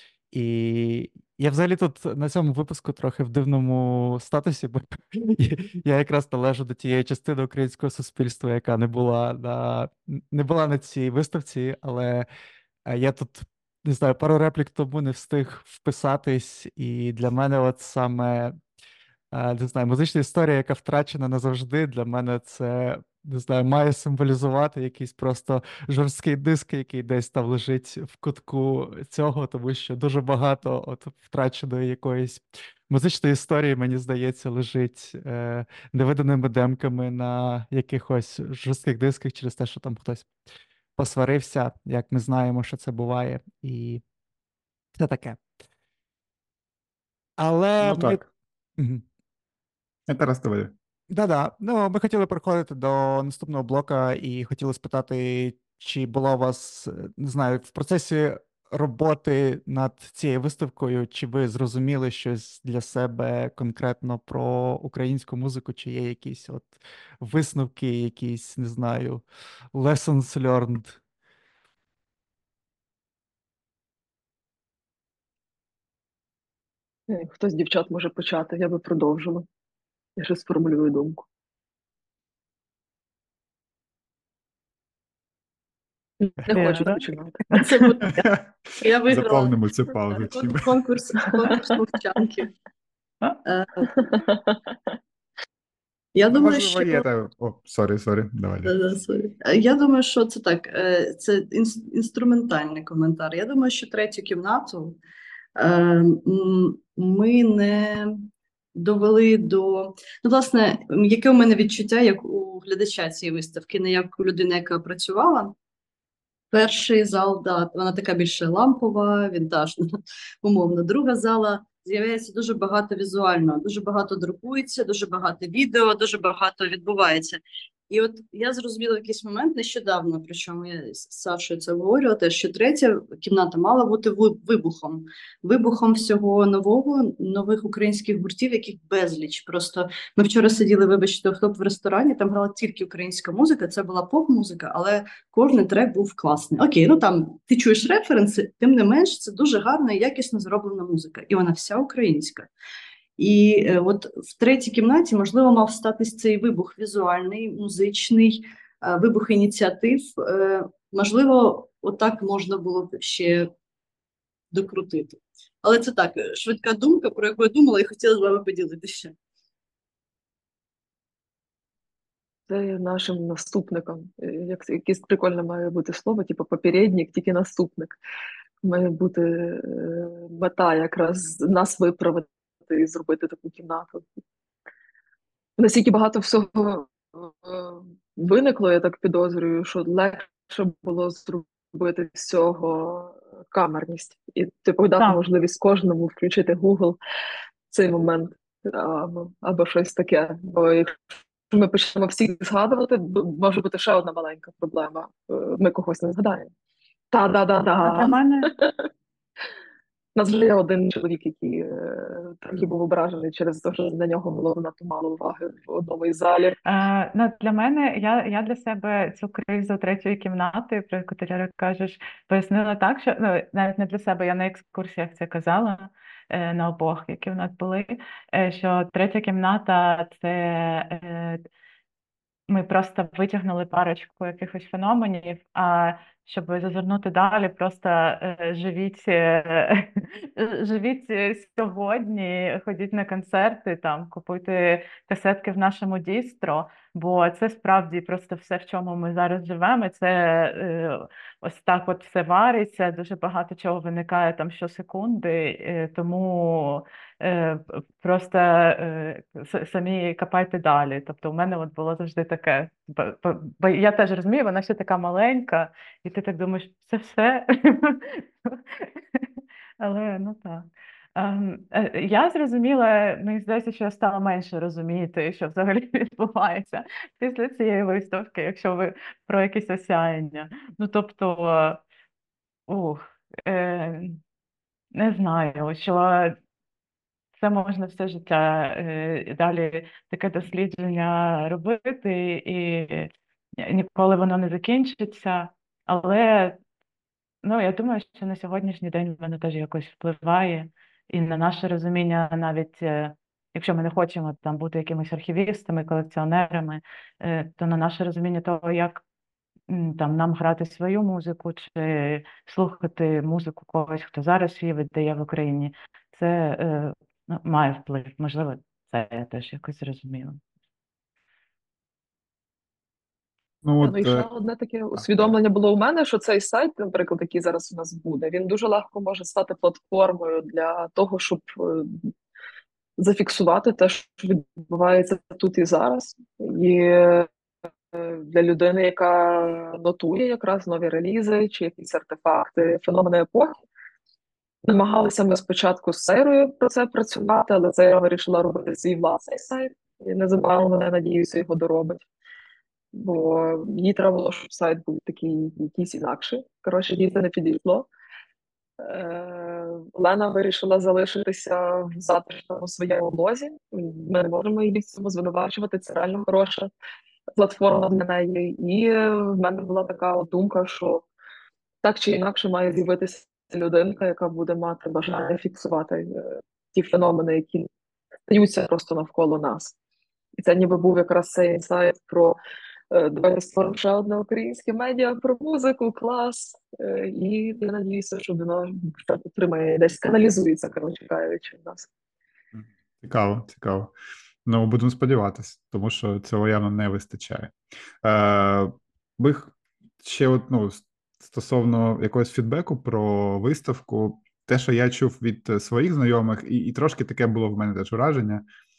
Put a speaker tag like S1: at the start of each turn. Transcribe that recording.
S1: І я взагалі тут на цьому випуску трохи в дивному статусі, бо я якраз належу до тієї частини українського суспільства, яка не була на не була на цій виставці, але е, я тут не знаю, пару реплік тому не встиг вписатись, і для мене, от саме е, не знаю, музична історія, яка втрачена назавжди, для мене це не знаю, має символізувати якийсь просто жорсткий диск, який десь там лежить в кутку цього, тому що дуже багато от втраченої якоїсь музичної історії, мені здається, лежить е, невиданими демками на якихось жорстких дисках через те, що там хтось посварився, як ми знаємо, що це буває, і все таке. Але
S2: ну, ми... так. Угу. Тарас.
S1: Да-да. Ну, ми хотіли переходити до наступного блока і хотіли спитати, чи було у вас, не знаю, в процесі роботи над цією виставкою, чи ви зрозуміли щось для себе конкретно про українську музику, чи є якісь от висновки, якісь, не знаю, lessons learned?
S3: Е, хтось з дівчат може почати, я би продовжила. Я ще сформулюю думку. Не хочу починати.
S4: Я виграла.
S2: Заповнимо цю паузу.
S4: Конкурс, конкурс мовчанки. Е, я думаю, що...
S2: О, сорі, сорі, давай.
S4: Е, я думаю, що це так. Е, це інструментальний коментар. Я думаю, що третю кімнату ми не довели до ну, власне, яке у мене відчуття як у глядача цієї виставки, не як у людини, яка працювала. Перший зал, да, вона така більше лампова, вінтажна, умовно. Друга зала з'являється дуже багато візуально, дуже багато друкується, дуже багато відео, дуже багато відбувається. І от я зрозуміла в якийсь момент нещодавно, причому я з Сашою це обговорювала, те, що третя кімната мала бути вибухом, вибухом всього нового, нових українських гуртів, яких безліч. Просто ми вчора сиділи, вибачте, в топ в ресторані, там грала тільки українська музика, це була поп-музика, але кожен трек був класний. Окей, ну там ти чуєш референси, тим не менш, це дуже гарна і якісно зроблена музика, і вона вся українська. І е, от в третій кімнаті, можливо, мав статись цей вибух візуальний, музичний, е, вибух ініціатив. Можливо, отак можна було б ще докрутити. Але це так, швидка думка, про яку я думала і хотіла з вами поділитися.
S3: Це нашим наступником. Як якесь прикольне має бути слово, типу попередник, тільки наступник. Має бути мета якраз нас виправити і зробити таку кімнату. Настільки багато всього е, виникло, я так підозрюю, що легше було зробити з цього камерність і типу дати так. можливість кожному включити Google в цей момент або, або щось таке. Бо якщо ми почнемо всіх згадувати, може бути ще одна маленька проблема. Е, ми когось не згадаємо. Та-да-да-да.
S5: Для мене
S3: нас вже є один чоловік, який трохи е, був ображений через те, що на нього було надто мало уваги в одному із залів.
S5: Е, ну, Для мене я я для себе цю кризу третьої кімнати, про яку ти кажеш, пояснила так, що ну, навіть не для себе, я на екскурсіях це казала е, на обох, які в нас були. Е, що третя кімната це. Ми просто витягнули парочку якихось феноменів, а щоб зазирнути далі, просто е, живіть е, живіть сьогодні, ходіть на концерти, там купуйте касетки в нашому дістро, бо це справді просто все, в чому ми зараз живемо. Це е, ось так от все вариться, дуже багато чого виникає там щосекунди, тому просто самі копайте далі. Тобто, у мене от було завжди таке, бо я теж розумію, вона ще така маленька, і ти так думаєш, це все. Але ну так. Ем, е, я зрозуміла, мені здається, що я стала менше розуміти, що взагалі відбувається після цієї виставки, якщо ви про якісь осяяння. Ну тобто, ух, е, не знаю, що це можна все життя е, далі таке дослідження робити, і ніколи воно не закінчиться. Але ну, я думаю, що на сьогоднішній день воно теж якось впливає і на наше розуміння, навіть е, якщо ми не хочемо там бути якимись архівістами, колекціонерами, е, то на наше розуміння того, як там нам грати свою музику чи слухати музику когось, хто зараз її видає в Україні, це е, ну, має вплив. Можливо, це я теж якось зрозуміла.
S3: Ну, от, ну, і ще одне таке усвідомлення було у мене, що цей сайт, наприклад, який зараз у нас буде, він дуже легко може стати платформою для того, щоб е, зафіксувати те, що відбувається тут і зараз, і е, для людини, яка нотує якраз нові релізи чи якісь артефакти, феномени епохи. Намагалися ми спочатку з Сейрою про це працювати, але Сейра вирішила робити свій власний сайт. І незабаром мене надіюся, його доробить бо їй треба було, щоб сайт був такий якийсь інакший. Коротше, їй не підійшло. Е, Лена вирішила залишитися в затишному своєму блозі. Ми не можемо її в цьому звинувачувати. Це реально хороша платформа для неї. І в мене була така думка, що так чи інакше має з'явитися людинка, яка буде мати бажання фіксувати е, ті феномени, які стаються просто навколо нас. І це ніби був якраз цей інсайт про Е, давайте створимо ще одне українське медіа про музику, клас. Е, і я надіюся, що воно підтримає десь каналізується, коротше кажучи, в нас.
S2: Цікаво, цікаво. Ну, будемо сподіватися, тому що цього явно не вистачає. Е, Ви ще от, ну, стосовно якогось фідбеку про виставку, те, що я чув від своїх знайомих, і і трошки таке було в мене теж враження.